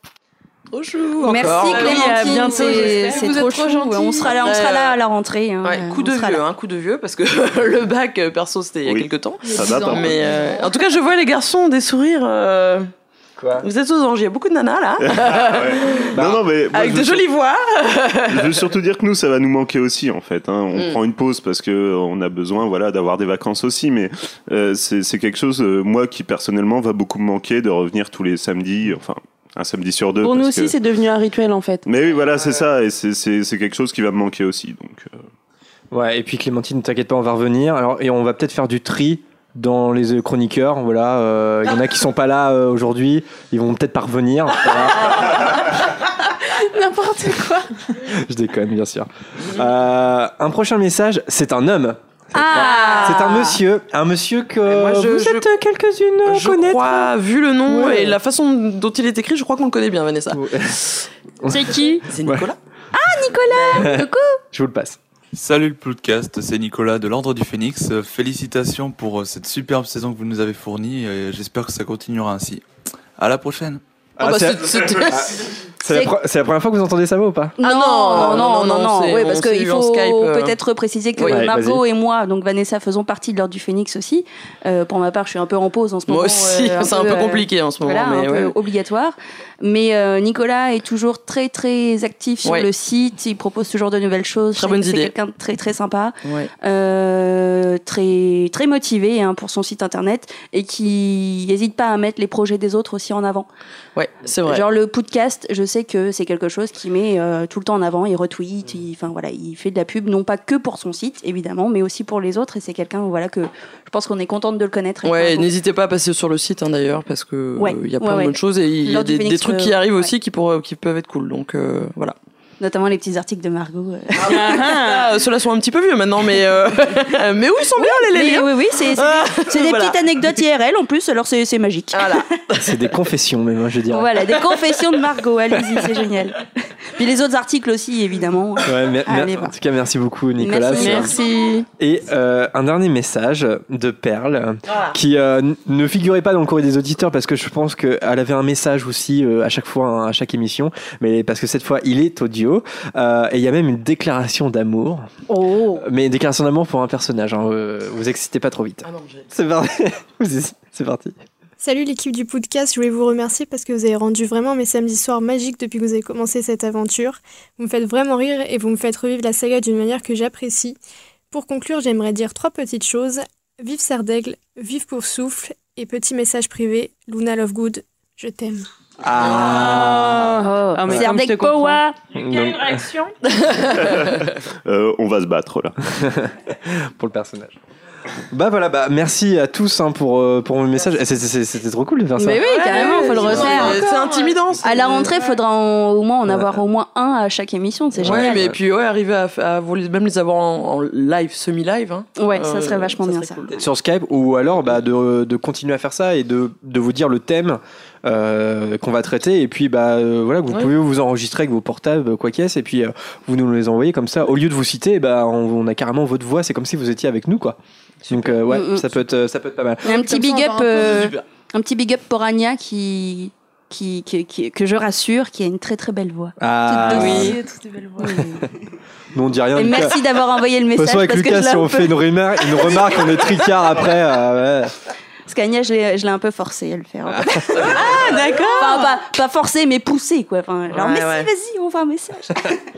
Trop chou. encore. Merci Bah oui, à Clémentine, bientôt, c'est j'espère. c'est Vous trop, êtes chou. gentille. On sera là, on sera là à la rentrée. hein. Ouais, Euh, coup on de sera vieux, là. hein, coup de vieux, parce que le bac, euh, perso, c'était il y a Oui. quelques temps. Ça date hein. un peu. Mais euh, en tout cas, je vois les garçons des sourires. euh, Quoi Vous êtes aux anges, il y a beaucoup de nanas là, Bah, Non, non, mais. moi, avec je de veux jolies voix. je veux surtout dire que nous, ça va nous manquer aussi, en fait. hein. On Mm. prend une pause parce que euh, on a besoin, voilà, d'avoir des vacances aussi. Mais euh, c'est c'est quelque chose, euh, moi, qui personnellement va beaucoup me manquer de revenir tous les samedis, enfin, un samedi sur Euh, deux. Pour nous parce aussi, que- c'est devenu un rituel en fait. Mais oui, voilà, c'est ça, et c'est- c'est c'est quelque chose qui va me manquer aussi. Donc, euh, Ouais, et puis Clémentine, ne t'inquiète pas, on va revenir. Alors, et on va peut-être faire du tri dans les euh, chroniqueurs. Voilà, euh, il y en a qui sont pas là euh, aujourd'hui, ils vont peut-être pas revenir. Voilà, N'importe quoi. je déconne, bien sûr. Euh, un prochain message, c'est un homme. hein, Ah C'est un monsieur, un monsieur que Et moi, je- vous je- êtes quelques-unes à Je connaître. crois, vu le nom Ouais. et la façon dont il est écrit, je crois qu'on le connaît bien, Vanessa. C'est qui? C'est Ouais. Nicolas. Je vous le passe. Salut le podcast, c'est Nicolas de l'Ordre du Phénix. Euh, Félicitations pour euh, cette superbe saison que vous nous avez fournie et j'espère que ça continuera ainsi. À la prochaine. Ah, Ah, bah, c'est- c'est- c'était- C'est la, C'est- pre- c'est la première fois que vous entendez sa voix ou pas Non, Ah non, non, non, non, non, non, c'est- oui, on parce s'est qu'il vu en faut Skype, euh. peut-être préciser que Oui. Ouais, Margot et moi, donc Vanessa, faisons partie de l'heure du Phoenix aussi. Euh, pour ma part, je suis un peu en pause en ce Moi moment. aussi, euh, c'est un peu euh, compliqué en ce moment, Voilà, un mais peu ouais. obligatoire. Mais euh, Nicolas est toujours très très actif sur Ouais. le site. Il propose toujours de nouvelles choses. Je sais Très bonnes que idées. C'est quelqu'un de très très sympa, Ouais. euh, très très motivé hein, pour son site internet et qui n'hésite pas à mettre les projets des autres aussi en avant. Ouais, c'est vrai. Genre le podcast, je sais que c'est quelque chose qu'il met euh, tout le temps en avant, il Mm. retweet, il, enfin voilà, il fait de la pub, non pas que pour son site évidemment, mais aussi pour les autres. Et c'est quelqu'un voilà que je pense qu'on est contente de le connaître. et Ouais, bravo. n'hésitez pas à passer sur le site hein, d'ailleurs parce que Ouais, euh, il y a ouais, plein de ouais. bonnes choses et il y a L'Ordre du des, des Phénix, trucs euh, qui arrivent ouais. aussi qui pourraient qui peuvent être cool. Donc euh, voilà. notamment les petits articles de Margot. euh. Ah, ceux-là sont un petit peu vieux maintenant, mais euh, mais où ils sont bien les, les Mais liens. oui, oui, c'est c'est- Ah, c'est des voilà. Ah, petites anecdotes IRL en plus, alors c'est c'est magique. Voilà. C'est des confessions même, hein, je dirais. Voilà, des confessions de Margot, allez-y, c'est génial. Puis les autres articles aussi, Oh, évidemment. Ouais, mer- mer- Allez, en va. tout cas, merci beaucoup Nicolas. Merci. C'est- Merci. Et euh, un dernier message de Perle Voilà. qui euh, n- ne figurait pas dans le courrier des auditeurs parce que je pense qu'elle avait un message aussi euh, à chaque fois, hein, à chaque émission, mais parce que cette fois il est audio Euh, et il y a même une déclaration d'amour, Oh mais une déclaration d'amour pour un personnage. hein, euh, vous excitez pas trop vite. Ah non, j'ai- C'est parti. Vous- C'est parti. Salut l'équipe du podcast, je voulais vous remercier parce que vous avez rendu vraiment mes samedis soirs magiques depuis que vous avez commencé cette aventure. Vous me faites vraiment rire et vous me faites revivre la saga d'une manière que j'apprécie. Pour conclure, j'aimerais dire trois petites choses. Vive Sardaigle, vive pour souffle et petit message privé, Luna Lovegood, je t'aime. Ah, mais comme je te Serdec comprends. Powa Donc, réaction Euh, on va se battre là. pour le personnage. Bah voilà, bah merci à tous hein, pour, euh, pour vos messages. Eh, c'est- c'est- C'était trop cool de faire ça. Mais oui, carrément, Ah faut le Ouais, refaire. C'est intimidant. À la rentrée, faudra en- au moins en Ouais. avoir au moins un à chaque émission, c'est Ouais, génial. mais puis ouais, arriver à, à vous- même les avoir en, en live, semi-live. hein. Ouais, Euh, ça serait vachement bien serait ça. cool. Sur Skype ou alors bah, de, de continuer à faire ça et de, de vous dire le thème euh, qu'on va traiter et puis bah euh, voilà que vous Ouais. pouvez vous enregistrer avec vos portables quoi qu'est-ce et puis euh, vous nous les envoyez comme ça au lieu de vous citer bah on, on a carrément votre voix c'est comme si vous étiez avec nous quoi donc euh, ouais Mm, mm. ça peut être ça peut être pas mal Un petit Comme ça, big on up, aura un peu- euh, Super. un petit big up pour Anya qui, qui, qui- qui- que je rassure, qui a une très très belle voix. ah oui. nous on dit rien Et Lucas. merci d'avoir envoyé le De toute message façon, avec parce que Lucas, je l'ai si un on peu- fait une remarque, une remarque, on est tricard après. euh, ouais. parce qu'Agnès, je l'ai je l'ai un peu forcé à le faire. ah d'accord. Enfin, pas, pas forcé, mais poussé quoi. Enfin, genre, Ouais, mais si, ouais. vas-y, on voit un message.